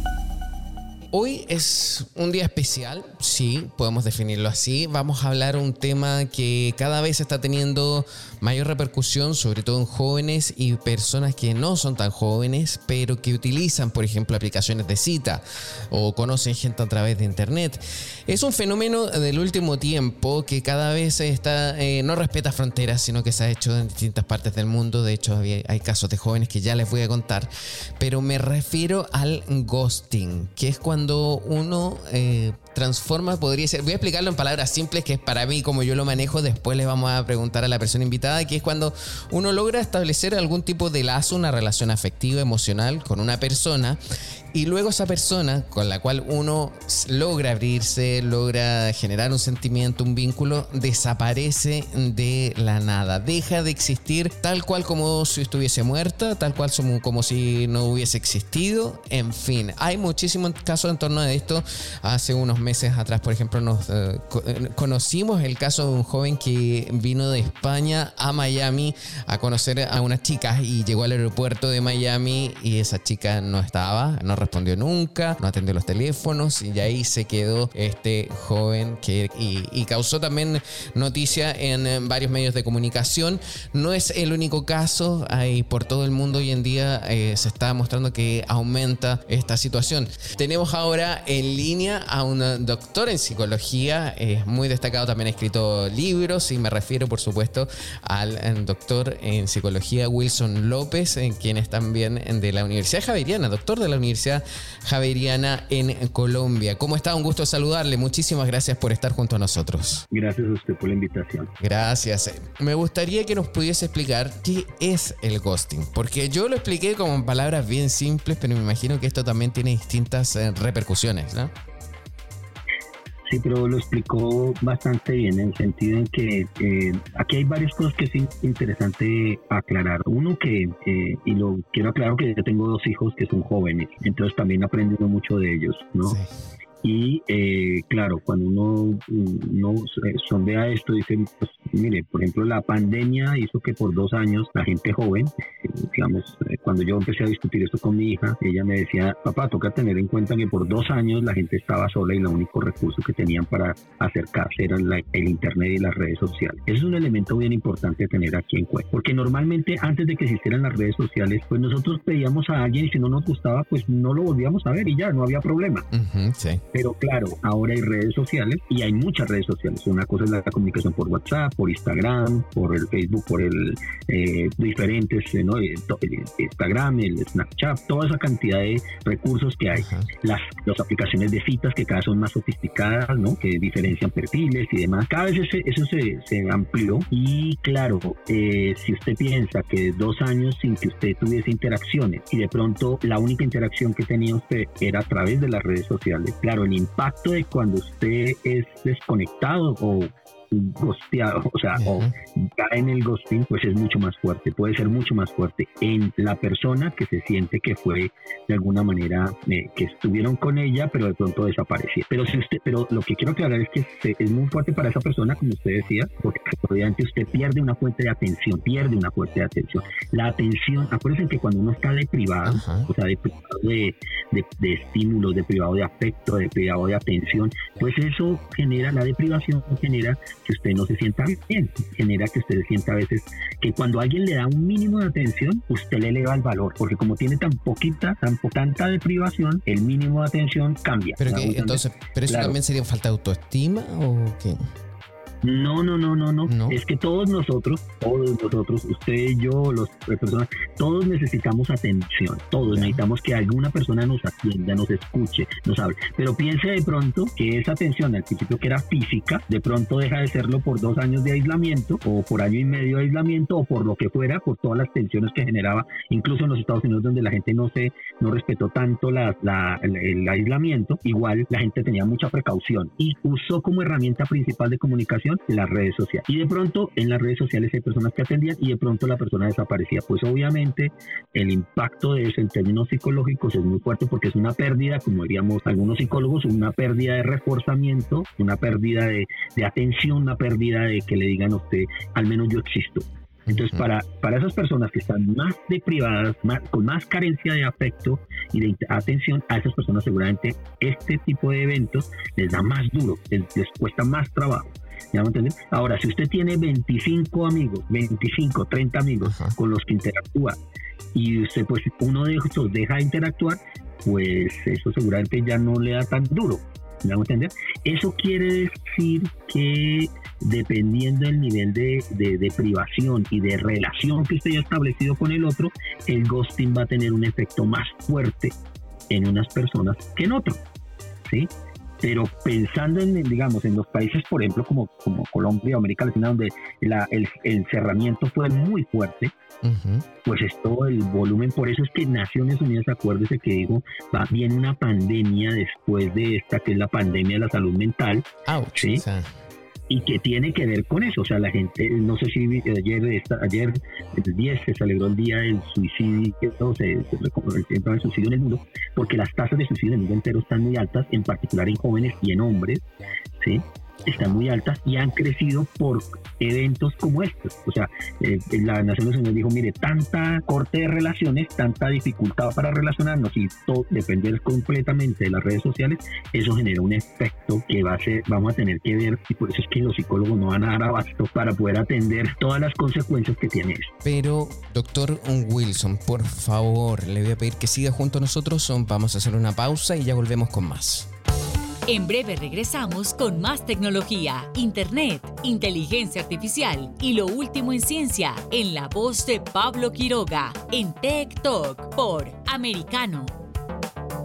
Hoy es un día especial, sí, podemos definirlo así. Vamos a hablar un tema que cada vez está teniendo mayor repercusión, sobre todo en jóvenes y personas que no son tan jóvenes, pero que utilizan, por ejemplo, aplicaciones de cita o conocen gente a través de internet. Es un fenómeno del último tiempo que cada vez está, eh, no respeta fronteras, sino que se ha hecho en distintas partes del mundo. De hecho, hay casos de jóvenes que ya les voy a contar, pero me refiero al ghosting, que es cuando uno eh, transforma, podría ser, voy a explicarlo en palabras simples, que es para mí como yo lo manejo, después le vamos a preguntar a la persona invitada, que es cuando uno logra establecer algún tipo de lazo, una relación afectiva, emocional con una persona y luego esa persona con la cual uno logra abrirse, logra generar un sentimiento, un vínculo, desaparece de la nada. Deja de existir tal cual como si estuviese muerta, tal cual como si no hubiese existido. En fin, hay muchísimos casos en torno a esto. Hace unos meses atrás, por ejemplo, nos eh, eh, conocimos el caso de un joven que vino de España a Miami a conocer a una chica y llegó al aeropuerto de Miami y esa chica no estaba, no respondió nunca, no atendió los teléfonos y ahí se quedó este joven que y, causó también noticia en varios medios de comunicación. No es el único caso, hay por todo el mundo hoy en día eh, se está mostrando que aumenta esta situación. Tenemos ahora en línea a un doctor en psicología, es muy destacado, también ha escrito libros y me refiero por supuesto al doctor en psicología Wilson López, quien es también de la Universidad Javeriana, doctor de la Universidad Javeriana en Colombia. ¿Cómo está? Un gusto saludarle. Muchísimas gracias por estar junto a nosotros. Gracias a usted por la invitación. Gracias. Me gustaría que nos pudiese explicar qué es el ghosting, porque yo lo expliqué con palabras bien simples, pero me imagino que esto también tiene distintas eh, repercusiones, ¿no? Sí, pero lo explicó bastante bien en el sentido en que eh, aquí hay varias cosas que es interesante aclarar. Uno que, eh, y lo quiero aclarar que yo tengo dos hijos que son jóvenes, entonces también aprendiendo mucho de ellos, ¿no? Y eh, claro, cuando uno, uno sondea esto, dice, pues, mire, por ejemplo, la pandemia hizo que por dos años la gente joven, digamos, eh, cuando yo empecé a discutir esto con mi hija, ella me decía, papá, toca tener en cuenta que por dos años la gente estaba sola y el único recurso que tenían para acercarse era el Internet y las redes sociales. Ese es un elemento bien importante tener aquí en cuenta, porque normalmente antes de que existieran las redes sociales, pues nosotros pedíamos a alguien y si no nos gustaba, pues no lo volvíamos a ver y ya, no había problema. sí. Pero claro, ahora hay redes sociales y hay muchas redes sociales. Una cosa es la comunicación por WhatsApp, por Instagram, por el Facebook, por el eh, diferentes, eh, ¿no? El, Instagram, el Snapchat, toda esa cantidad de recursos que hay. Las, las aplicaciones de citas que cada vez son más sofisticadas, ¿no? Que diferencian perfiles y demás. Cada vez eso se, se amplió y claro, eh, si usted piensa que dos años sin que usted tuviese interacciones y de pronto la única interacción que tenía usted era a través de las redes sociales, claro, el impacto de cuando usted es desconectado o gosteado, o sea, o cae en el ghosting, pues es mucho más fuerte, puede ser mucho más fuerte en la persona que se siente que fue de alguna manera eh, que estuvieron con ella, pero de pronto desapareció. Pero si usted, pero lo que quiero aclarar es que es muy fuerte para esa persona, como usted decía, porque obviamente usted pierde una fuente de atención, pierde una fuente de atención. La atención, acuérdense que cuando uno está deprivado, o sea, deprivado de, de, de estímulos, deprivado de afecto, deprivado de atención, pues eso genera, la deprivación genera que usted no se sienta bien, genera que usted se sienta a veces que cuando alguien le da un mínimo de atención, usted le eleva el valor, porque como tiene tan poquita, tan tanta deprivación, el mínimo de atención cambia. Pero entonces, ¿pero eso también sería falta de autoestima o qué? No, no, no, no, no, Es que todos nosotros, todos nosotros, usted, yo, las personas, todos necesitamos atención. Todos necesitamos que alguna persona nos atienda, nos escuche, nos hable. Pero piense de pronto que esa atención al principio que era física, de pronto deja de serlo por dos años de aislamiento o por año y medio de aislamiento o por lo que fuera, por todas las tensiones que generaba, incluso en los Estados Unidos donde la gente no se, no respetó tanto la, el, el aislamiento, igual la gente tenía mucha precaución y usó como herramienta principal de comunicación las redes sociales. Y de pronto en las redes sociales hay personas que atendían y de pronto la persona desaparecía. Pues obviamente el impacto de eso en términos psicológicos es muy fuerte porque es una pérdida, como diríamos algunos psicólogos, una pérdida de reforzamiento, una pérdida de, atención, una pérdida de que le digan a usted, al menos yo existo. Entonces, para, para esas personas que están más deprivadas, más, con más carencia de afecto y de atención, a esas personas seguramente este tipo de eventos les da más duro, les cuesta más trabajo. Ahora, si usted tiene 25 amigos, 25, 30 amigos con los que interactúa y usted, pues, uno de estos deja de interactuar, pues eso seguramente ya no le da tan duro. ¿Me hago entender? Eso quiere decir que dependiendo del nivel de, de, privación y de relación que usted haya establecido con el otro, el ghosting va a tener un efecto más fuerte en unas personas que en otros. ¿sí? Pero pensando en, digamos, en los países, por ejemplo, como, como Colombia o América Latina, donde la, el, encerramiento fue muy fuerte, pues esto, el volumen, por eso es que Naciones Unidas, acuérdese que digo, va bien una pandemia después de esta, que es la pandemia de la salud mental, ¿sí? Y que tiene que ver con eso. O sea, la gente, no sé si ayer, ayer el 10 se celebró el día del suicidio, se, se el suicidio en el mundo, porque las tasas de suicidio en el mundo entero están muy altas, en particular en jóvenes y en hombres, ¿sí? Están muy altas y han crecido por eventos como estos. O sea, eh, la Naciones Unidas dijo, mire, tanta corte de relaciones, tanta dificultad para relacionarnos y todo depender completamente de las redes sociales, eso genera un efecto que va a ser, vamos a tener que ver y por eso es que los psicólogos no van a dar abasto para poder atender todas las consecuencias que tiene esto. Pero, doctor Wilson, por favor, le voy a pedir que siga junto a nosotros. Vamos a hacer una pausa y ya volvemos con más. En breve regresamos con más tecnología, internet, inteligencia artificial y lo último en ciencia en la voz de Pablo Quiroga en Tech Talk por Americano